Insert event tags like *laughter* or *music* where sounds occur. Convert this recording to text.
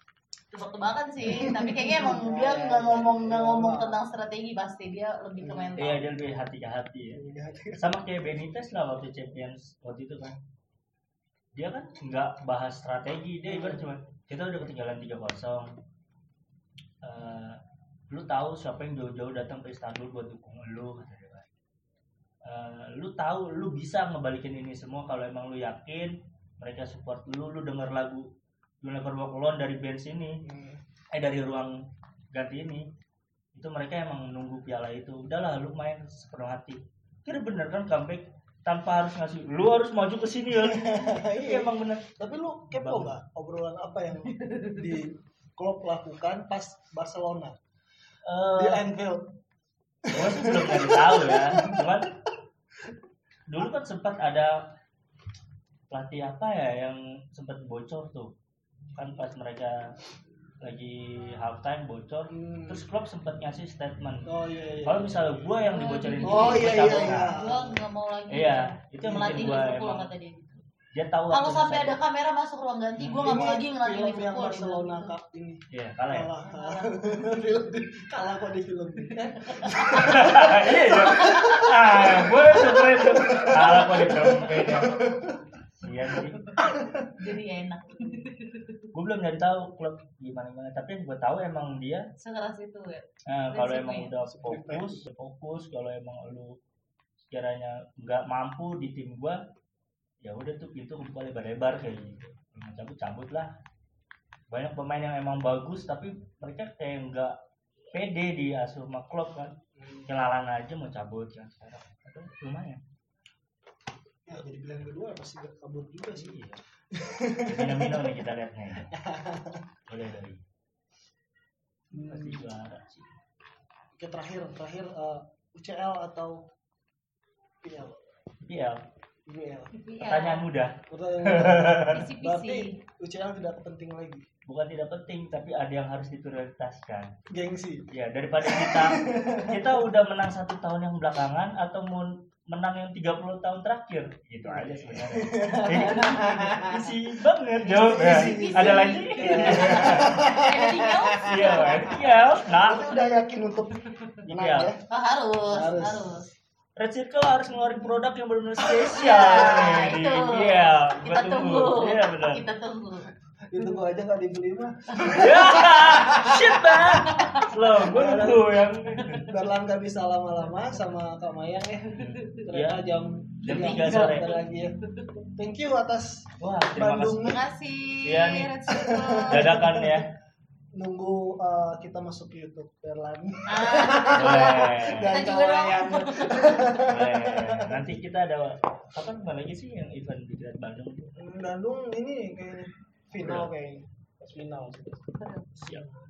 tebak-tebakan sih tapi kayaknya emang dia nggak ngomong nggak ngomong tentang strategi pasti dia lebih ke mental Iya dia lebih hati ke hati Iya, ya. gitu. Sama kayak Benitez lah waktu Champions waktu itu kan. Dia kan nggak bahas strategi dia ibarat cuma kita udah ketinggalan 3-0. Eh, lu tahu siapa yang jauh-jauh datang ke Istanbul buat dukung lu kata dia kan. Eh, lu tahu lu bisa ngebalikin ini semua kalau emang lu yakin mereka support lu lu denger lagu You Never Walk Alone dari band sini eh dari ruang ganti ini itu mereka emang nunggu piala itu udahlah lu main sepenuh hati kira bener kan comeback tanpa harus ngasih lu harus maju ke sini ya *laughs* Itu Iya. emang bener Tapi lu kepo nggak obrolan apa *laughs* yang di Klopp lakukan pas Barcelona di Eh, Anfield? gua sih belum ada tahu ya cuman dulu kan sempat ada pelatih apa ya yang sempat bocor tuh kan pas mereka lagi halftime bocor Hmm. terus Klopp sempat ngasih statement Oh iya. iya. kalau misalnya gua yang dibocorin Oh, gini, iya, iya, gua cabut, iya. nah. gua nggak mau lagi Iya, itu yang melatih bikin gua Liverpool emang kata dia dia tahu aku kalau sampai bisa- ada kamera masuk ruang ganti gua nggak mau lagi ngelatih film yang Liverpool Barcelona Cup ini Iya, kalah Oh. ya. kalah *laughs* film di- kalah kok di film *laughs* Iya dong. Ah, gue keren tuh. Kalah kok di trompet. Iya sih. jadi nggak enak *laughs* Gue belum nyari tahu klub gimana gimana. Tapi yang gue tahu emang dia sekeras itu ya eh, kalau Prinsipnya. emang udah fokus, fokus kalau emang lu sekiranya nggak mampu di tim gue, ya udah tuh pintu kebuka lebar-lebar kayak gitu. Lu mau cabut cabut lah. Banyak pemain yang emang bagus tapi mereka kayak nggak pede di asuh sama klub kan. Kelalan aja mau cabut kan sekarang. Aduh, lumayan. ya jadi pilihan kedua pasti gak kabur juga sih Iya. Minum-minum nih kita lihat nih. Boleh dari pasti hmm. juara sih. oke terakhir terakhir eh, UCL atau PL Iya, UCL ya, pertanyaan mudah. *laughs* pertanyaan pisi-pisi berarti UCL tidak penting lagi Bukan tidak penting, tapi ada yang harus diprioritaskan. gengsi Ya, daripada kita kita udah menang satu tahun yang belakangan atau mau menang yang 30 tahun terakhir gitu aja sebenarnya. Isi banget jawab. Ya. Isi. Ada *laughs* lagi? Anything else? Iya, iya. Nah, Berarti Ah, udah yakin untuk menang Iya. ya Oh, harus, Harus. harus. Red Circle harus ngeluarin produk yang benar-benar spesial. Nah, nih. itu. Iya, gua Kita tunggu. Iya benar. Kita tunggu. ditunggu aja nggak dibeli mah Ya, shit man. Slow, gua nunggu ya. yang Darlan nggak bisa lama-lama sama Kak Mayang ya ternyata Iya. jam Jam jam tiga tiga sore. bentar lagi ya thank you atas Wah, terima kasih. Terima Bandungnya kasih. Iya nih. Red Circle. Dadakan ya. nunggu eh, kita masuk YouTube Darlan Ah, Boleh. Kita dan juga dong. kawayan Boleh. Nanti kita ada kapan kembali lagi sih yang event di Grand Bandung? Hmm, Bandung ini kayaknya final kayaknya pas final sih. Siap.